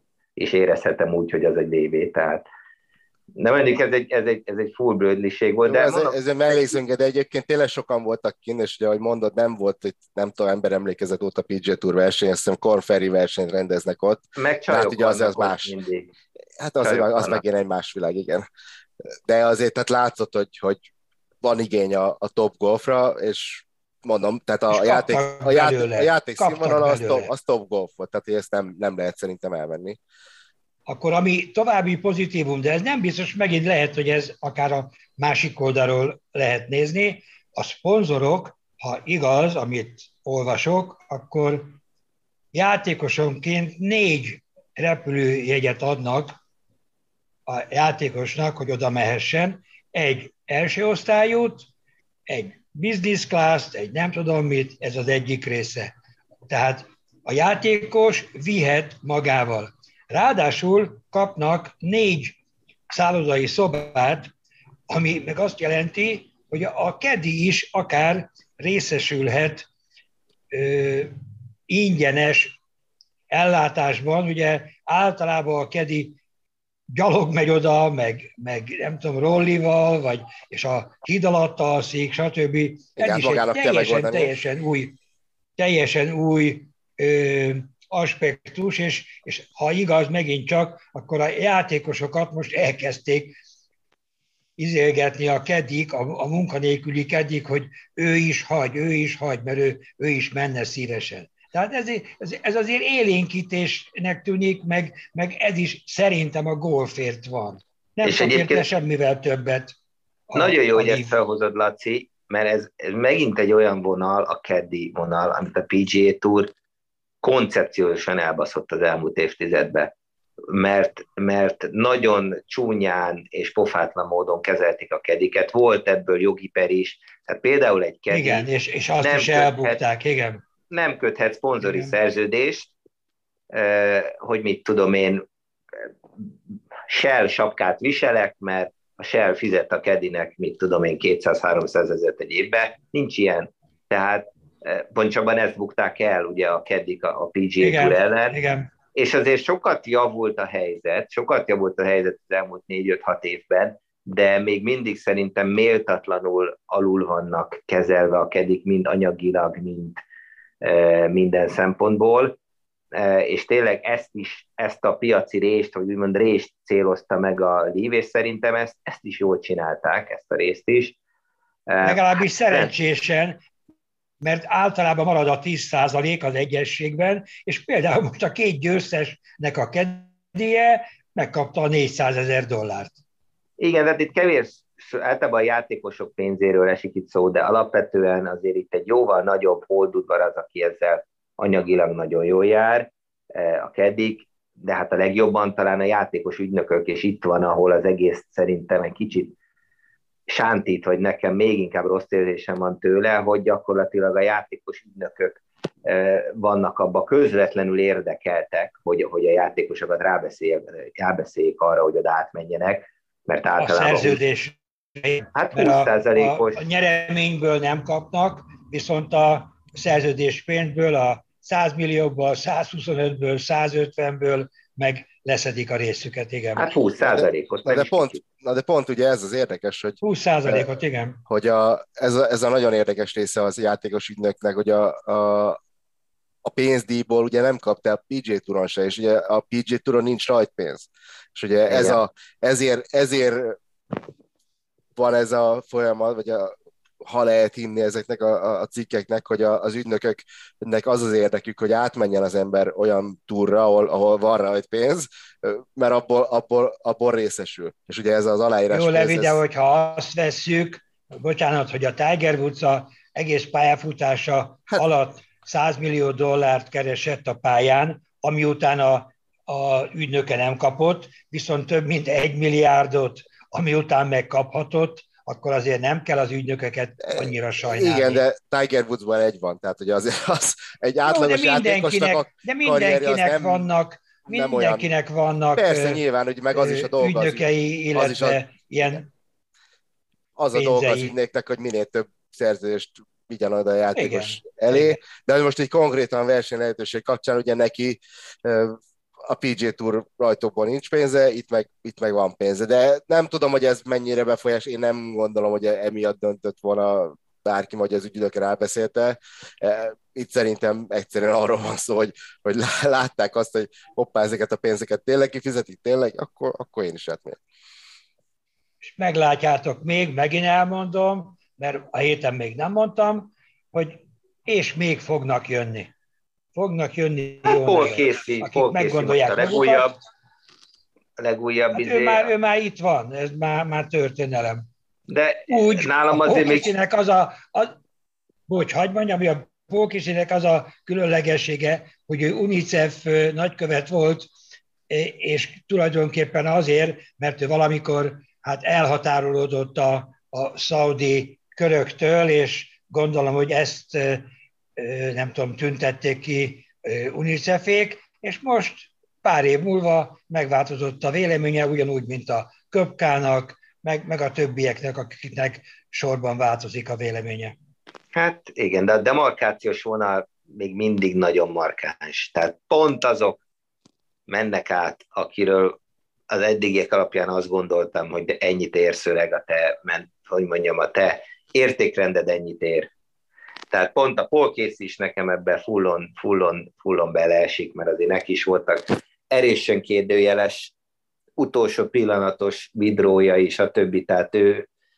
és érezhetem úgy, hogy az egy VB, tehát nem mondjuk ez egy, ez egy, ez egy full blödliség volt. De ez, mondom, ez egy mellékszönge, de egyébként tényleg sokan voltak kint, és ugye, ahogy mondod, nem volt itt, nem tudom, ember emlékezett ott a PG Tour verseny, azt hiszem Corn versenyt rendeznek ott. Meg hát ugye az, az más. Mindig. Hát az, az megint egy más világ, igen. De azért tehát látszott, hogy, hogy van igény a, a top golfra, és mondom, tehát a és játék, a játék, a játék színvonal az top, az top golf volt, tehát ezt nem, nem lehet szerintem elvenni akkor ami további pozitívum, de ez nem biztos, megint lehet, hogy ez akár a másik oldalról lehet nézni, a szponzorok, ha igaz, amit olvasok, akkor játékosonként négy repülőjegyet adnak a játékosnak, hogy oda mehessen, egy első osztályút, egy business class egy nem tudom mit, ez az egyik része. Tehát a játékos vihet magával Ráadásul kapnak négy szállodai szobát, ami meg azt jelenti, hogy a kedi is akár részesülhet ö, ingyenes ellátásban. Ugye általában a kedi gyalog megy oda, meg, meg nem tudom, rollival, vagy, és a híd alatt alszik, stb. Ez is egy teljesen, teljesen új, teljesen új ö, aspektus, és, és ha igaz megint csak, akkor a játékosokat most elkezdték izélgetni a kedik, a, a munkanélküli kedik, hogy ő is hagy, ő is hagy, mert ő, ő is menne szívesen. Tehát ez, ez, ez azért élénkítésnek tűnik, meg, meg ez is szerintem a golfért van. Nem és egyébként semmivel többet. A, nagyon jó, hogy ezt felhozod, Laci, mert ez, ez megint egy olyan vonal, a keddi vonal, amit a PGA Tour koncepciósan elbaszott az elmúlt évtizedben, mert, mert nagyon csúnyán és pofátlan módon kezelték a kediket. Volt ebből jogi per is. Tehát például egy kedi... Igen, és, és azt nem is elbukták, igen. Nem köthet szponzori igen. szerződést, hogy mit tudom én, Shell sapkát viselek, mert a Shell fizet a kedinek, mit tudom én, 200-300 ezeret egy évbe. Nincs ilyen. Tehát pontosabban ezt bukták el ugye a keddik a, a PGA igen, Tour ellen, igen. és azért sokat javult a helyzet, sokat javult a helyzet az elmúlt 4-5-6 évben, de még mindig szerintem méltatlanul alul vannak kezelve a kedik, mind anyagilag, mind e, minden szempontból, e, és tényleg ezt is, ezt a piaci részt, vagy úgymond részt célozta meg a Lív, és szerintem ezt, ezt is jól csinálták, ezt a részt is. Legalábbis szerencsésen, mert általában marad a 10% az egyességben, és például most a két győztesnek a kedéje megkapta a 400 ezer dollárt. Igen, tehát itt kevés általában a játékosok pénzéről esik itt szó, de alapvetően azért itt egy jóval nagyobb holdudvar az, aki ezzel anyagilag nagyon jól jár, a kedik, de hát a legjobban talán a játékos ügynökök, és itt van, ahol az egész szerintem egy kicsit sántít, hogy nekem még inkább rossz érzésem van tőle, hogy gyakorlatilag a játékos ügynökök vannak abba közvetlenül érdekeltek, hogy, hogy a játékosokat rábeszéljék, rábeszéljék arra, hogy oda átmenjenek, mert általában... A szerződés hát 20%-os. A, a, a nyereményből nem kapnak, viszont a szerződés pénzből, a 100 millióból, 125-ből, 150-ből meg leszedik a részüket, igen. Hát 20 százalékot. Na, de pont, na de pont ugye ez az érdekes, hogy... 20 százalékot, igen. Hogy a, ez, a, ez a nagyon érdekes része az játékos ügynöknek, hogy a, a, a pénzdíjból ugye nem kapta a PJ Touron se, és ugye a PJ Touron nincs rajtpénz. És ugye ez a, ezért, ezért van ez a folyamat, vagy a, ha lehet hinni ezeknek a, a cikkeknek, hogy a, az ügynököknek az az érdekük, hogy átmenjen az ember olyan túra, ahol, ahol van rajta pénz, mert abból, abból, abból részesül. És ugye ez az aláírás... Jó, Levi, de hogyha azt vesszük, bocsánat, hogy a Tiger Woods a egész pályafutása hát, alatt 100 millió dollárt keresett a pályán, ami után a, a ügynöke nem kapott, viszont több mint egy milliárdot, ami után megkaphatott, akkor azért nem kell az ügynököket annyira sajnálni. Igen, de Tiger Woodsban egy van, tehát hogy azért az egy átlagos Jó, de játékosnak a De mindenkinek nem, vannak, mindenkinek nem vannak Persze, nyilván, hogy meg az is a dolga. Ügynökei, illetve az is a, ilyen Az a dolga az ügynöknek, hogy minél több szerződést vigyen oda a játékos Igen. elé, de most egy konkrétan verseny lehetőség kapcsán ugye neki a PG Tour rajtókból nincs pénze, itt meg, itt meg van pénze, de nem tudom, hogy ez mennyire befolyás, én nem gondolom, hogy emiatt döntött volna bárki, vagy az ügyülők rábeszélte. E, itt szerintem egyszerűen arról van szó, hogy, hogy látták azt, hogy hoppá, ezeket a pénzeket tényleg kifizetik, tényleg, akkor, akkor én is átmérem. És meglátjátok még, megint elmondom, mert a héten még nem mondtam, hogy és még fognak jönni fognak jönni hát, jó hol készít, akik hol meggondolják a legújabb, a legújabb hát izé... ő, már, ő már itt van, ez már, már történelem. De Úgy, nálam azért még... az a, a, bocs, hagyd mondjam, hogy a Pókisinek az a különlegessége, hogy ő UNICEF nagykövet volt, és tulajdonképpen azért, mert ő valamikor hát elhatárolódott a, a szaudi köröktől, és gondolom, hogy ezt nem tudom, tüntették ki UNICEF-ék, és most pár év múlva megváltozott a véleménye, ugyanúgy, mint a Köpkának, meg, meg a többieknek, akiknek sorban változik a véleménye. Hát igen, de a demarkációs vonal még mindig nagyon markáns. Tehát pont azok mennek át, akiről az eddigiek alapján azt gondoltam, hogy ennyit érsz öreg a te, ment, hogy mondjam, a te értékrended ennyit ér. Tehát pont a polkész is nekem ebbe fullon, fullon, fullon beleesik, mert azért neki is voltak erősen kérdőjeles, utolsó pillanatos vidrója is, a többi, tehát ő,